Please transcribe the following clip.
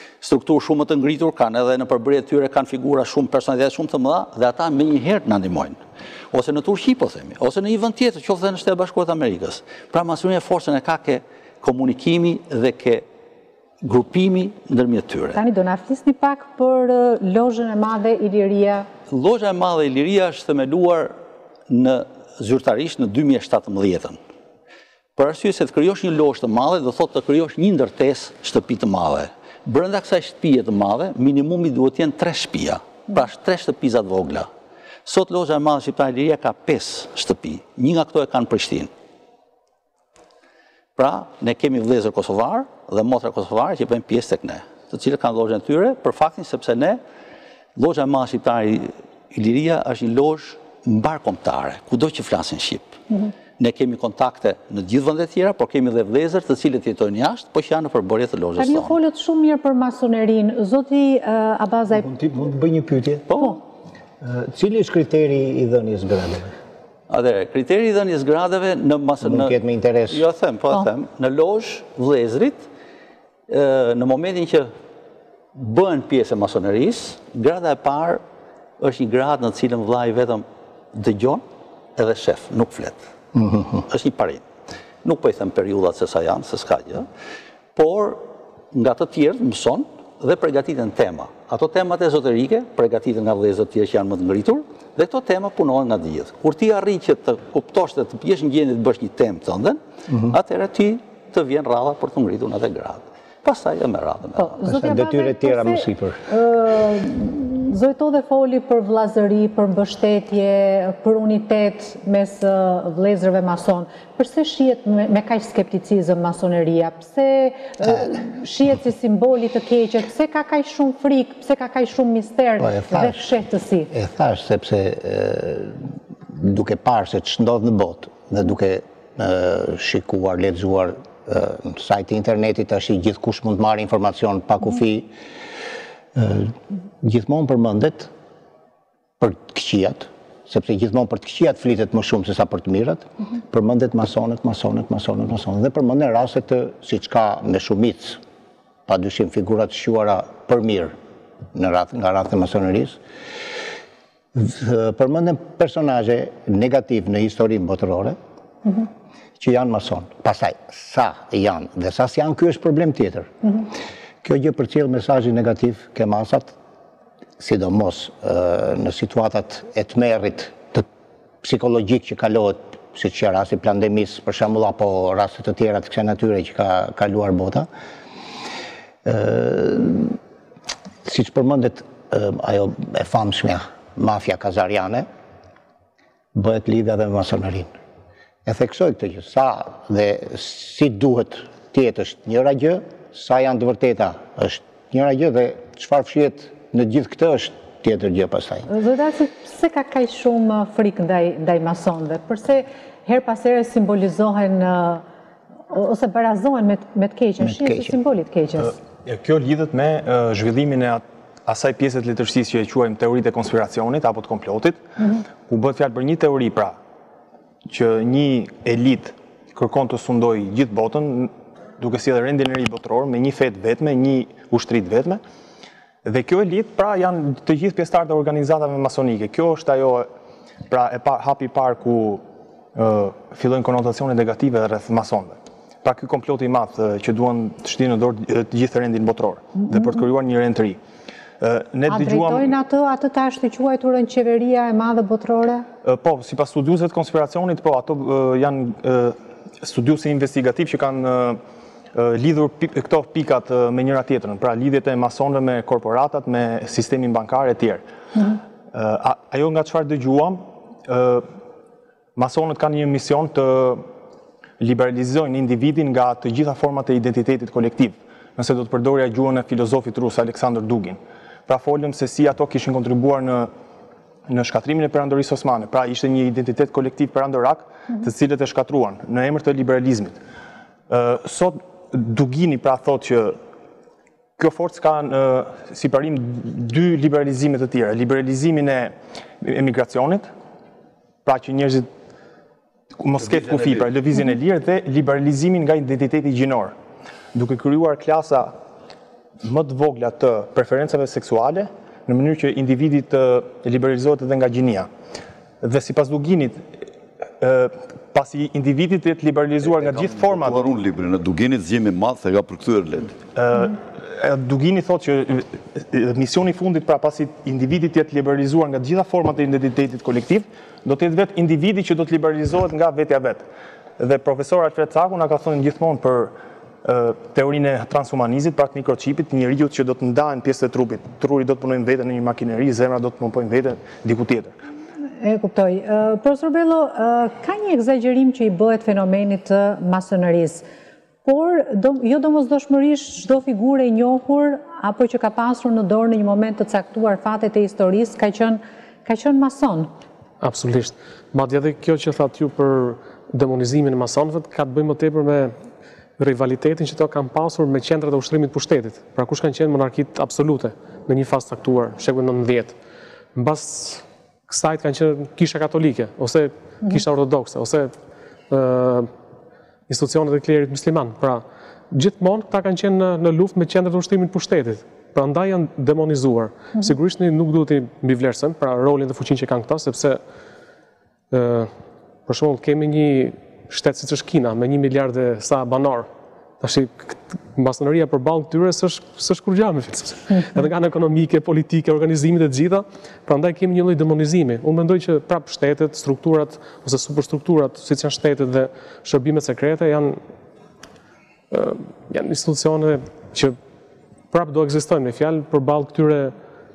strukturë shumë më të ngritur, kanë edhe në përbërje të tyre kanë figura shumë personalitete shumë të mëdha dhe ata menjëherë na ndihmojnë. Ose në Turqi po themi, ose në një vend tjetër, qoftë edhe në Shtetet e Bashkuara të Amerikës. Pra masoneria forcën e ka ke komunikimi dhe ke grupimi ndërmjet tyre. Tani do na flisni pak për Lozhën e Madhe Iliria. Lozha e Madhe Iliria është themeluar në zyrtarisht në dy mijë e shtatëmbëdhjetën. Për arsye se të krijosh një lozhë të madhe do thotë të krijosh një ndërtesë shtëpi të madhe. Brenda kësaj shtëpie të madhe, minimumi duhet të jenë tre shtëpia, pra tre shtëpiza të vogla. Sot Lozha e Madhe Shqiptare Iliria ka pesë shtëpi, një nga këto e ka në Prishtinë. Pra, ne kemi vëllezër kosovarë dhe motra kosovare që bëjnë pjesë tek ne, të cilët kanë lozhën e tyre, për faktin sepse ne, Lozha e Madhe Shqiptare Iliria është një lozhë mbarëkombëtare, kudo që flasin shqip. Mhm. Ne kemi kontakte në gjithë vendet e tjera, por kemi dhe vëllezër të cilët jetojnë jashtë, po që janë në përbërje të lozhës tonë. Ju folët shumë mirë për masonerinë, zoti eh, Abazaj... Mund të bëj një pyetje? Po. Cili është kriteri i dhënies së gradave? Atëherë, kriteri i dhënies së gradave në masoneri. Mund të jetë me interes. Jo them, po, po. them, në lozhë vëllezërit në momentin që bëhen pjesë e masonerisë, grada e parë është një gradë në cilën vëllai vetëm dëgjon edhe shef, nuk flet. Mhm. Është një parim. Nuk po i them periudhat se sa janë, se s'ka gjë. Por, nga të tjerët mëson dhe pregatiten tema. Ato temat ezoterike pregatiten nga vëllezër të tjerë që janë më të ngritur dhe këto tema punohen nga të gjithë. Kur ti arrin që të kuptosh dhe të jesh në gjendje të bësh një temë tënden, mhm. atëherë ti të vjen radha për t'u ngritur në atë gradë. Pastaj edhe me radhën. Po, zoti, detyra të tjera më sipër. Zoti Dode foli për vëllazëri, për mbështetje, për unitet mes vëllezërve masonë. Përse shihet me kaq skepticizëm masoneria? Pse shihet si simbol i të keqes? Pse ka kaq shumë frikë? Pse ka kaq shumë mister po, dhe fshehtësi? E thashë sepse duke parë se ç'ndodh në botë dhe duke shikuar, lexuar në sajë të internetit tashi gjithkush mund të marrë informacion pa kufi. Gjithmonë përmendet Për të këqijat, sepse gjithmonë për të këqijat flitet më shumë se sa për të mirat, përmendet masonët, masonët, masonët, masonët, dhe përmenden raste të, siç ka me shumicë, pa dyshim figura të shquara për mirë, në radhët, nga radhët e masonerisë, përmenden personazhe negativë në historinë botërore, që janë masonë. Pastaj, sa janë dhe sa s'janë, ky është problem tjetër. Kjo gjë përcjell mesazhin negativ ke masat, sidomos në situatat e tmerrit psikologjik që kalohet siç qe rasti i plandemisë për shembull apo raste të tjera të kësaj natyre që ka kaluar bota. ë Siç përmendet ajo e famshmja mafia kazariane, Bëhet lidhja edhe me masonerinë. E theksoj këtë gjë, sa dhe si duhet të jetë është njëra gjë, sa janë të vërteta është njëra gjë dhe çfarë fshihet në gjithë këtë është tjetër gjë pastaj. Zoti, si, pse ka kaq shumë frikë ndaj ndaj masonëve? Përse herë pas here simbolizohen Ose barazohen me, me të keqen, me të keqen. si simboli të keqes. Kjo lidhet me zhvillimin e asaj pjese të letërsisë që e quajmë teoritë e konspiracionit apo të komplotit, mm -hmm. ku bëhet fjalë për një teori pra, që një elitë kërkon të sundojë gjithë botën, duke sjellë rendin e ri botëror, me një fe të vetme, një ushtri të vetme, Dhe kjo elitë, pra janë të gjithë pjesëtarë të organizatave masonike. Kjo është ajo pra e parë, hapi i parë ku ë fillojnë konotacione negative rreth masonëve. Pra ky komplot i madh që duan të shtinë në dorë të gjithë rendin botëror mm -hmm. dhe për të krijuar një rend të ri. Ne A dëgjuam... drejtojnë atë, atë të ashtuquajturën qeveria e madhe botërore? Po, sipas studiuesve të konspiracionit, po, ato janë studiuesit investigativë që kanë Lidhur këto pikat me njëra-tjetrën, pra lidhjet e masonëve me korporatat, me sistemin bankar e tjera. Mhm. Ajo nga çfarë dëgjuam, masonët kanë një mision të liberalizojnë individin nga të gjitha format e identitetit kolektiv, nëse do të përdorja gjuhën e filozofit rus Aleksandr Dugin. Pra folëm se si ato kishin kontribuar në në shkatërrimin e perandorisë osmane, pra ishte një identitet kolektiv perandorak, mhm. të cilët e shkatërruan në emër të liberalizmit. Sot Dugini pra thotë që kjo forcë ka në si parim dy liberalizime të tjera, liberalizimin e emigracionit, pra që njerëzit mos ketë kufi, pra lëvizjen e lirë dhe liberalizimin nga identiteti gjinor, duke krijuar klasa më të vogla të preferencave seksuale, në mënyrë që individi të liberalizohet edhe nga gjinia. Dhe sipas Duginit, pasi individi të jetë liberalizuar nga gjithë format... E kam botuar unë librin, e Duginit Zgjimi i madh, e ka përkthyer Ledi. Dugini thotë që misioni i fundit, pra pasi individi të jetë liberalizuar nga të gjitha format e identitetit kolektiv, do të jetë vetë individi që do të liberalizohet nga vetja vetë. Dhe profesor Alfred Cako na ka thënë gjithmonë për teorinë e transhumanizit, pra të mikroçipit, njeriut që do të ndahen pjesët e trupit. Truri do të punojë më vete në një makineri, zemra do të pompojë më vete diku tjetër. E kuptoj. Profesor Bello, ka një ekzagjerim që i bëhet fenomenit të masonerisë, por jo domosdoshmërisht çdo figurë e njohur apo që ka pasur në dorë në një moment të caktuar fatet e historisë ka qenë ka qenë mason. Absolutisht. Madje edhe kjo që thatë ju për demonizimin e masonëvet, ka të bëjë më tepër me rivalitetin që këta kanë pasur me qendrat e ushtrimit të pushtetit, pra kush kanë qenë monarkitë absolute në një fazë të caktuar, shekulli nëntëmbëdhjetë. Mbas kësaj kanë qenë kisha katolike, ose mhm. kisha ortodokse, ose institucionet e klerit musliman. Pra, gjithmonë këta kanë qenë në luftë me qendrat e ushtrimit të pushtetit, prandaj janë demonizuar. Mhm. Sigurisht nuk duhet t'i mbivlerësojmë, pra rolin dhe fuqinë që kanë këta, sepse Për shembull, kemi një shtet siç është Kina me 1 miliard e sa banorë. Tash masoneria përballë këtyre s'është s'është kurgjë. Edhe nga ana ekonomike, politike, organizimit e të gjitha, prandaj kemi një lloj demonizimi. Unë mendoj që prap shtetet, strukturat ose superstrukturat, siç janë shtetet dhe shërbimet sekrete janë janë institucione që prap do ekzistojnë me fjalë përballë këtyre